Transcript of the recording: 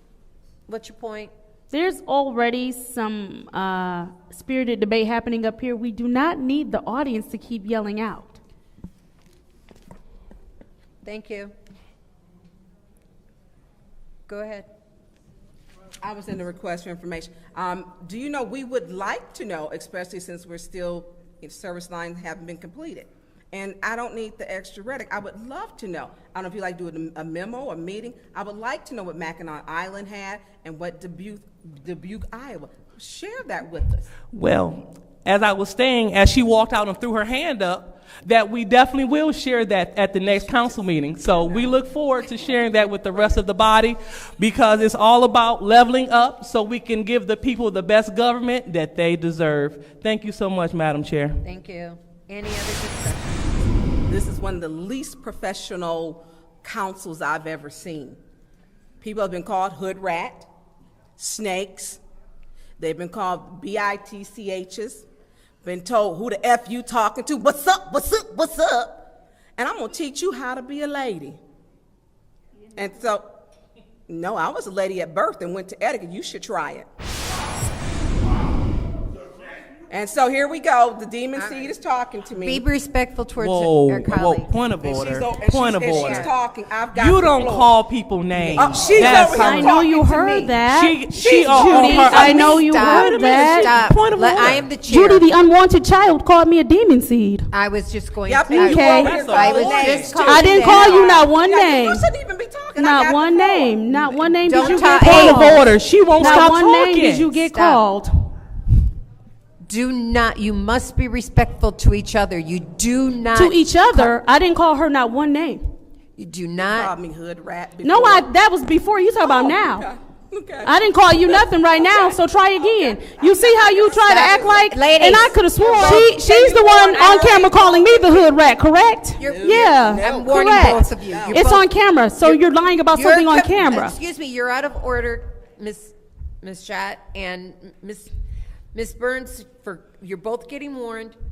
What's your point? There's already some uh, spirited debate happening up here. We do not need the audience to keep yelling out. Thank you. Go ahead. I was in the request for information. Um, do you know, we would like to know, especially since we're still, if service lines haven't been completed. And I don't need the extra rhetoric. I would love to know. I don't know if you like to do a a memo, a meeting. I would like to know what Mackinac Island had and what Dubuque, Dubuque, Iowa. Share that with us. Well, as I was saying, as she walked out and threw her hand up, that we definitely will share that at the next council meeting. So we look forward to sharing that with the rest of the body because it's all about leveling up so we can give the people the best government that they deserve. Thank you so much, Madam Chair. Thank you. Any other discussion? This is one of the least professional councils I've ever seen. People have been called hood rat, snakes. They've been called B-I-T-C-H's. Been told who the F you talking to, what's up, what's up, what's up? And I'm gonna teach you how to be a lady. And so, no, I was a lady at birth and went to etiquette. You should try it. And so here we go. The demon seed is talking to me. Be respectful towards Whoa, our whoa, colleagues. point of And she's order, o- and point she's- of and she's order. talking. I've got You the don't floor. call people names. Oh, she's That's over here how- I know you talking to me. heard that. She, she on- on Judy, her- I know you Stop. heard Wait a minute, that. Stop. Point of Let- I order. am the chair. Judy, the unwanted child, called me a demon seed. I was just going Yep, to. and you Okay. over here That's a I was calling just names, too. calling I didn't them call you out. not one Yeah, name. You shouldn't even be talking. I got Not the one floor. name. Not one name Don't did you talk- get Hey, called. Point of order, she won't Not stop one name did you talking. get Stop. called. Do not, you must be respectful to each other. You do not. To each other, I didn't call her not one name. You do Called not. me hood rat. No, before. I, that was before. You talk Oh, about now. Okay. I didn't call you nothing right now, so try again. You see how you try to Stop. act like, Ladies. and I could have sworn You're she, both- she's the You're one both- on camera calling me the hood rat, correct? You're- yeah, I'm warning correct. both of you. You're It's both- on camera, so Oh, you're, lying about You're something on co- camera. Excuse me, you're out of order, Miss Miss Schott and Miss Ms. Burns, for, you're both getting warned.